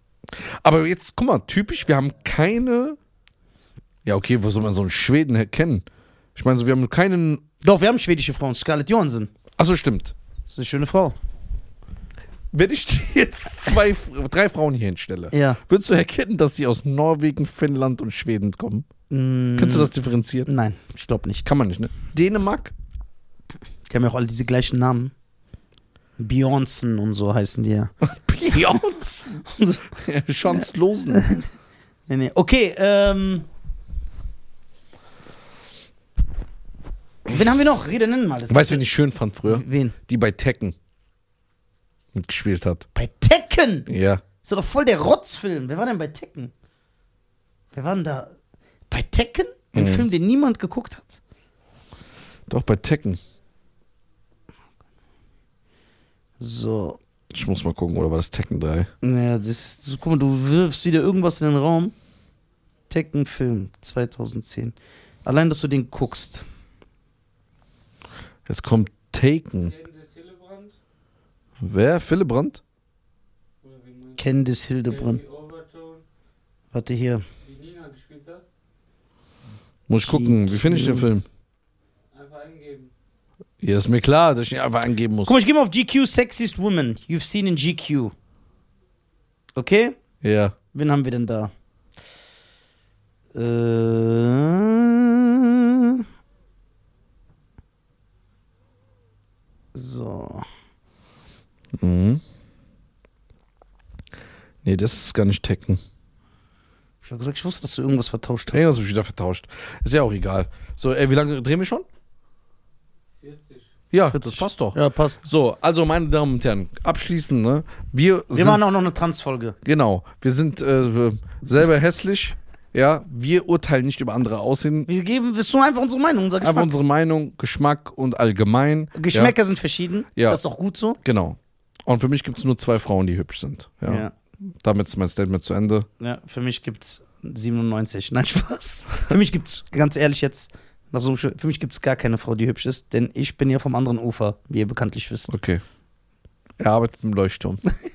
Aber jetzt, guck mal, typisch, wir haben keine. Ja, okay, wo soll man so einen Schweden her- kennen? Ich meine, so, wir haben keinen. Doch, wir haben schwedische Frauen. Scarlett Johansson. Achso, stimmt. Das ist eine schöne Frau. Wenn ich dir jetzt zwei, drei Frauen hier hinstelle, Ja. würdest du erkennen, dass sie aus Norwegen, Finnland und Schweden kommen? Mm, Kannst du das differenzieren? Nein, ich glaube nicht. Kann man nicht, ne? Dänemark? Die haben ja auch alle diese gleichen Namen. Bjornsen und so heißen die ja. Björns. Schons Losen. Nee, nee. Okay, ähm. Wen haben wir noch? Rede nennen mal. Das Weißt du, wen ich ne? schön fand früher? Wen? Die bei Tekken mitgespielt hat. Bei Tekken! Ja. Ist doch voll der Rotzfilm. Wer war denn bei Tekken? Wer war denn da? Bei Tekken? Ein Mhm. Film, den niemand geguckt hat? Doch, bei Tekken. So. Ich muss mal gucken, oder war das Tekken 3? Naja, das, so, guck mal, du wirfst wieder irgendwas in den Raum. Tekken-Film 2010. Allein, dass du den guckst. Jetzt kommt Taken. Kennt ihr Hillebrand? Wer? Brandt? Oder wie man Candice Hildebrand. Kelly Overton, Warte hier. die Nina gespielt hat. Muss ich gucken, wie finde ich den Film? Einfach eingeben. Ja, ist mir klar, dass ich ihn einfach angeben muss. Guck mal, ich gehe mal auf GQ Sexiest Woman. You've seen in GQ. Okay? Ja. Wen haben wir denn da? Äh, so. Mhm. Nee, das ist gar nicht Tekken. Ich habe gesagt, ich wusste, dass du irgendwas vertauscht Hey, hast. das hab ich wieder vertauscht. Ist ja auch egal. So, ey, wie lange drehen wir schon? 40. Ja, das 40. passt doch. Ja, passt. So, also meine Damen und Herren, abschließend, ne? Wir, Wir machen auch noch eine Transfolge. Genau, wir sind äh, selber hässlich. Ja, wir urteilen nicht über andere Aussehen. Wir geben, wir tun einfach unsere Meinung, unser Einfach Geschmack. unsere Meinung, Geschmack und allgemein. Geschmäcker sind verschieden. Ja. Das ist auch gut so. Ja, genau. Und für mich gibt es nur zwei Frauen, die hübsch sind. Ja. Ja. Damit ist mein Statement zu Ende. ja. Für mich gibt's 97. Nein, Spaß. für mich gibt's, ganz ehrlich jetzt, nach so einem Sch- für mich gibt's gar keine Frau, die hübsch ist, denn ich bin ja vom anderen Ufer, wie ihr bekanntlich wisst. Okay. Er arbeitet im Leuchtturm.